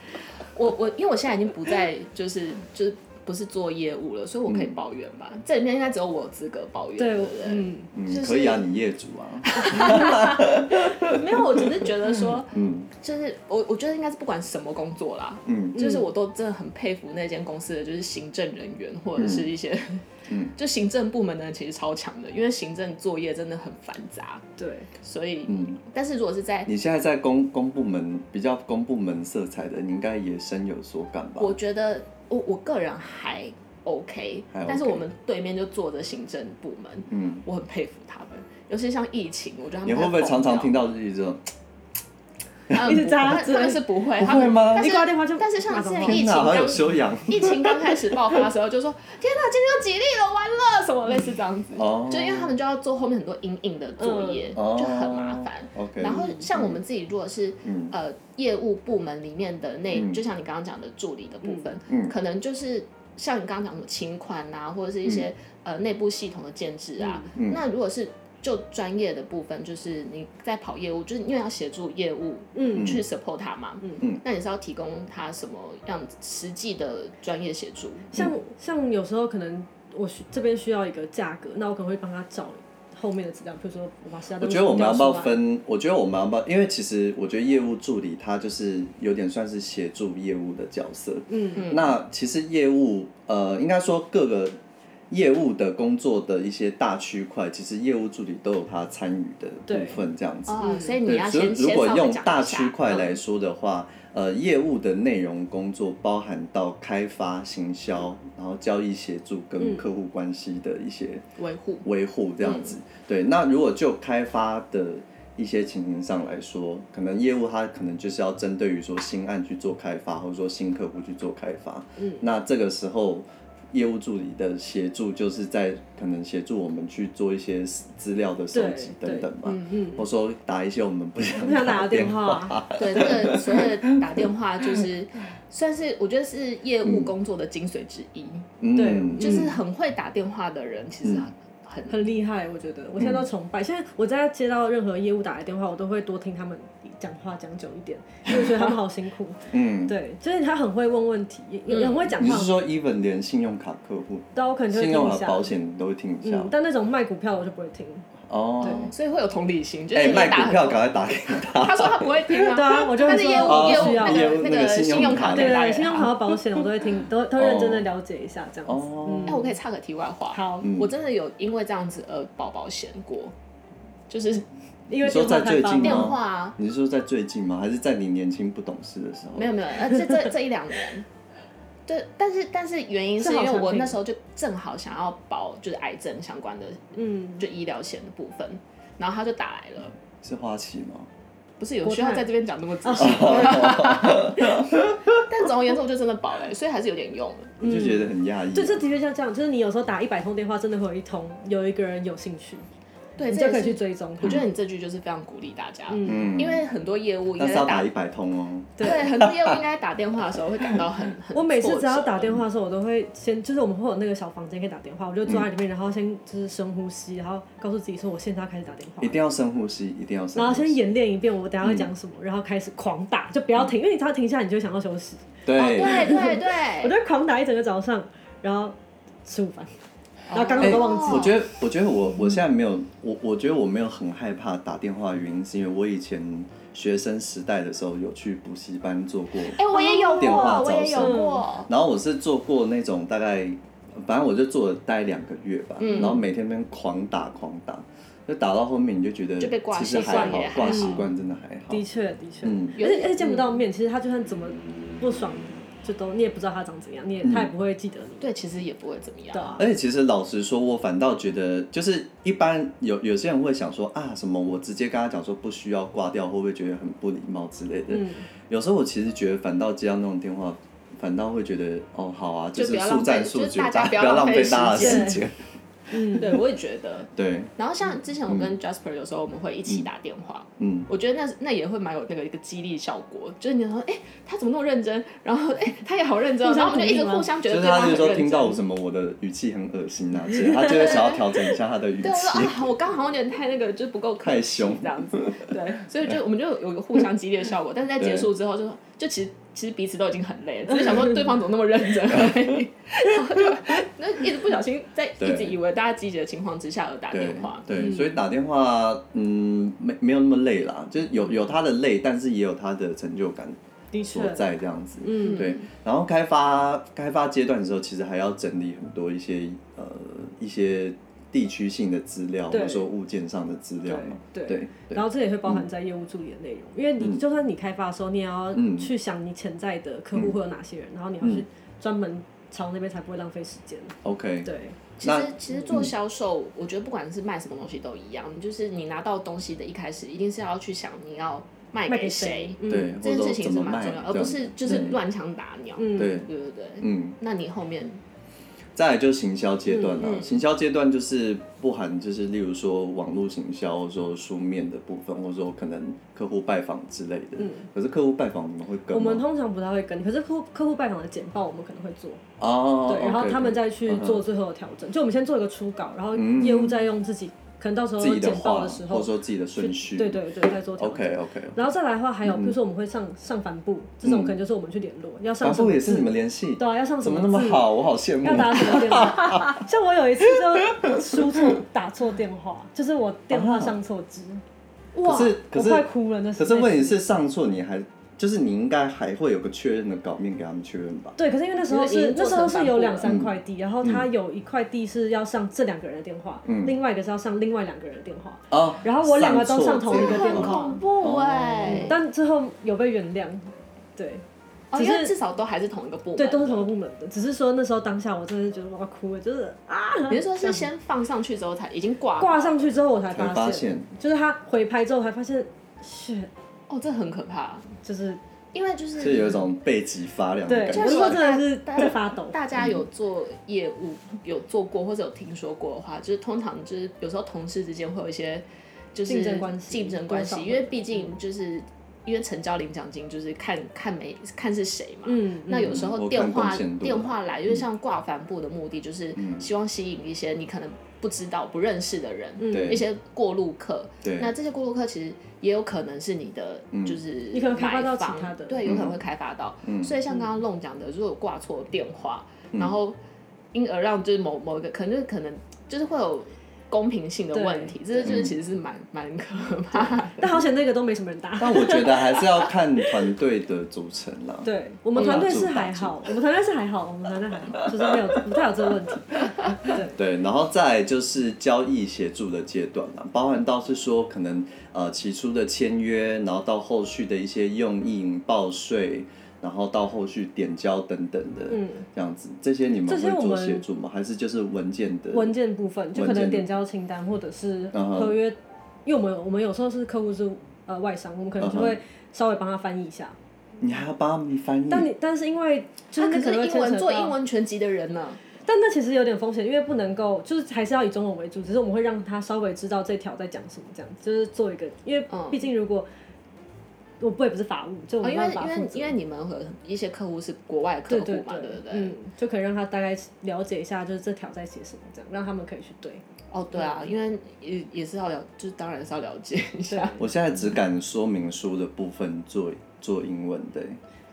我我因为我现在已经不在就是就是不是做业务了，所以我可嗯以抱怨吧。这里面应该只有我有资格抱怨，对，对我不对？嗯，就嗯，是可以啊，你业主啊， 没有，我只是觉得说，嗯就是我我觉得应该是不管什么工作啦，嗯就是我都真的很佩服那间公司的就是行政人员或者是一些，嗯 就行政部门的人其实超强的，因为行政作业真的很繁杂，对，所以，嗯，但是如果是在你现在在公公部门比较公部门色彩的，你应该也深有所感吧？我觉得我我个人还 OK，还 OK 但是我们对面就坐着行政部门，嗯，我很佩服他们，尤其像疫情，我觉得他们你会不会常常听到到就是这种？一直扎嗯他们是不会，他不会们吗但一是挂电话就但是像之前马上疫天情哪， 好有刚修养疫情刚开始爆发的时候，就说天哪，今天有几例了，完了什么类似这样子，哦。就因为他们就要做后面很多阴影的作业，哦就很麻烦。 OK，然后像我们自己如果是、嗯呃业务部门里面的那，嗯就像你刚刚讲的助理的部分，嗯嗯可能就是像你刚刚讲的请款啊，或者是一些、呃内部系统的建制啊。嗯嗯嗯那如果是就专业的部分，就是你在跑业务，就是因为要协助业务嗯去 support 他嘛，嗯嗯那你是要提供他什么样子实际的专业协助？像嗯像有时候可能我需这边需要一个价格，那我可能会帮他找后面的资料，比如说啊我把其他我东西觉得我们要不要调出来？分？我觉得我们要不要？因为其实我觉得业务助理他就是有点算是协助业务的角色。嗯那其实业务呃，应该说各个业务的工作的一些大区块，其实业务助理都有他参与的部分，这样子。哦，所以你对要，所以先如先果稍微用讲一大下区块来嗯说的话，呃，业务的内容工作包含到开发、行销，然后交易协助跟嗯客户关系的一些维护，维护这样子。对，那如果就开发的一些情形上来说，可能业务它可能就是要针对于说新案去做开发，或者说新客户去做开发。嗯，那这个时候。业务助理的协助就是在可能协助我们去做一些资料的收集对等等吧，嗯嗯，或者说打一些我们不想 不想打打的的电电话， 对，这个所谓的打电话就是嗯算是我觉得是业务工作的精髓之一，嗯，就是很会打电话的人其实很很嗯很厉害，我觉得我嗯现在都崇拜。现在我在接到任何业务打来电话，我都会多听他们讲话讲久一点，因为我觉得他们好辛苦。 嗯，对，就是他很会问问题，也也很会讲你话是。说 even 连信用卡客户、但我可能就会信听用一卡下，保险都会听一下嗯，但那种卖股票我就不会听。哦。所以会有同理心，就是哎，你卖打股很票多赶快打给他。 他说他不会听啊，对啊我就会但是说业务哦业务需要那业务个那个信信用用卡卡对可以打对，给信用他卡和保险我都会听， 都都认真的了解一下这样子。哦哎，我可以插个题外话，好，嗯我真的有因为这样子而保保险过，就是因为你说电话在最开放近电吗嘛，话啊，你是说在最近吗？还是在你年轻不懂事的时候？没有没有，呃，这这这一两年。对，但是但是原因是因为我那时候就正好想要保就是癌症相关的嗯，就医疗险的部分，然后他就打来了，是花旗吗？不是有国需要泰哦在这边讲那么仔细， 但总而言之，我就真的保了，所以还是有点用了。我就觉得很啊讶异。对，这的确像这样，就是你有时候打一百通电话，真的会有一通有一个人有兴趣，对，你这就也可以去是追踪他我。觉得你这句就是非常鼓励大家，嗯嗯，因为很多业务应但是该要在打一百通哦。对很多业务应该打电话的时候会感到 很很我每次只要挫折打嗯电话的时候，我都会先，就是我们会有那个小房间可以打电话，我就坐在里嗯面，然后先就是深呼吸，然后告诉自己说，我现在要开始打电话一，定要嗯深呼吸，一定要深然呼后吸。哎先演练一遍我等一下会讲什么，然后开始狂打，就不嗯要停，因为你只要停下来，你就会想要休息。哦对对，对 我对，就狂打一整个早上，然后吃午饭，然后刚刚哎都忘记我觉得，我觉得我我现在没有，我我觉得我没有很害怕打电话，的原因是因为我以前学生时代的时候有去补习班做过。哎，我也有电话过，招我也有生嗯过，然后我是做过那种大概，反正我就做了大概两个月吧，嗯然后每天跟狂打狂打，就打到后面你就觉得就被挂其实习还惯好也，还挂好习惯真的还好。的确的确，嗯而且而且见不到面，其实他就算怎么不爽，就都你也不知道他长怎样，你也他也不会记得你。对，其实也不会怎么样对。啊嗯而且其实老实说，我反倒觉得，就是一般有有些人会想说啊，什么我直接跟他讲说不需要挂掉，会不会觉得很不礼貌之类的？嗯，有时候我其实觉得，反倒接到那种电话，反倒会觉得哦，好啊，就不是要速浪费战速就是决，大大家家 不不要要浪浪费费大家的时时间间。啊对，我也觉 得。对，然后像之前我跟 Jasper 有时候我们会一起打电话，嗯，我觉得那那也会蛮有那个一个激励效果，就是你说，哎、他怎么那么认真？然后，哎、他也好认真哦，然互相后我们就一直鼓励吗互相觉就得是对方他很就认说真。听到什么我的语气很恶心啊，之类的，他就会想要调整一下他的语对，我说 气。啊，我刚好有点太那个，就是不够客气太凶 这样子。对，所以就我们就有一个互相激励的效果，但是在结束之后就说，就其实其实彼此都已经很累了，只是想说对方怎么那么认真而已， 然后就那一直不小心在一直对以为大家积极的情况之下而啊打电话，嗯对，对所以打电话，嗯，没没有那么累啦，就是有有他的累，但是也有他的成就感的确所，在这样子。嗯，对，然后开发开发阶段的时候，其实还要整理很多一些呃一些地区性的资料，或对者说物件上的资料嘛。对对对然后这也会包含在业务助理的内容，因为你就算你开发的时候，你也要嗯去想你潜在的客户会有哪些人，然后你要去专门朝那边才不会浪费时间。 ，OK，对，其实那其实做销售，我觉得不管是卖什么东西都一样，就是你拿到东西的一开始，一定是要去想你要卖卖给给谁嗯谁，对，嗯这件或者说事情怎是么蛮卖，重要，而这样不是就是乱枪打鸟，嗯，对，对不对？嗯，那你后面再来就是行销阶段了、啊嗯嗯行销阶段就是不含就是例如说网络行销，或者说书面的部分，或者说可能客户拜访之类的。嗯可是客户拜访你们会跟我们吗？通常不太会跟，可是客户客户拜访的简报我们可能会做，哦，对，然后 OK，OK，他们再去嗯哼做最后的调整。就我们先做一个初稿，然后嗯业务再用自己，可能到时候自己的简报话，的时或候者，说自己的顺序。去对对对，再做调 OK 嗯整。 OK，然后再来的话，还有比如说我们会上上帆布，这种可能就是我们去联络，要上反什么复嗯也是字你们联系，对啊，要上什怎么么那么字好？我好羡慕 要。打什么电 话？像我有一次就输错打错电话，就是我电话上错支，可哇，是可我是快哭了那时可候。是问题是上错你还就是你应该还会有个确认的稿面给他们确认吧？对，可是因为那时候你已是经做那时候是有两三成块地，然后他有一块地是要上这两个人的电话，嗯另外一个是要上另外两个人的电话，哦，然后我两个都上上错同一这个样电很哦话恐，怖哎哦！但最后有被原谅。对哦，只因是为至少都还是同一个部门，对，都是同个部门的，只是说那时候当下我真的觉得我要哭了，就是啊，比如说是先放上去之后才已经挂挂上去之后我才才发发现就是他回拍之后才发现，是哦，这很可怕，就是因为就是是有一种背脊发凉的对，感我觉。那时候真的是在发抖。大家有做业务有做过或者有听说过的话，就是通常就是有时候同事之间会有一些就是竞争关系竞争关系多少嗯因为毕竟就是因为成交领奖金就是看看没看是谁嘛。嗯，那有嗯时候我看电话贡献度电话来，因为像挂帆布的目的就是希望吸引一些你可能不知道、不认识的人，嗯对一些过路客。对嗯那这些过路客其实也有可能是你的，就是你可能开发到买房其他的对，有可能会开发到。所以嗯像刚刚弄讲的，如果挂错电话，然后因而让就是某某一个，可能就是可能就是会有公平性的问题，这对嗯就是其实是蛮蛮可怕的。但好险那个都没什么人打。但我觉得还是要看团队的组成啦。 对我们团队是还好，我们团队是还好，我们团队还好，就是没有不太有这个问题。对，然后再来就是交易协助的阶段啦，包含到是说可能呃起初的签约，然后到后续的一些用印、报税，然后到后续点交等等的，嗯，这样子，这些你们这些会我做们协助吗？还是就是文件的？ 文件部分就可文件能点交清单或者是嗯哼合约，因为我们我们有时候是客户是呃外商，我们可能就会稍微帮他翻译一下。你还要帮他们翻译？但你但是因为就是 那你啊可可能是会英牵文扯做英到，文全集的人呢？但那其实有点风险，因为不能够就是还是要以中文为主，只是我们会让他稍微知道这条在讲什么，这样就是做一个，因为嗯毕竟如果我不也不是法务，就我哦，没因为办因法为负责因为你们和一些客户是国外客对户对嘛，对不对？嗯，就可以让他大概了解一下，就是这条在写什么，这样让他们可以去对。哦，对啊，因为也也是要了，就是当然是要了解一下。我现在只敢说明书的部分做做英文的、欸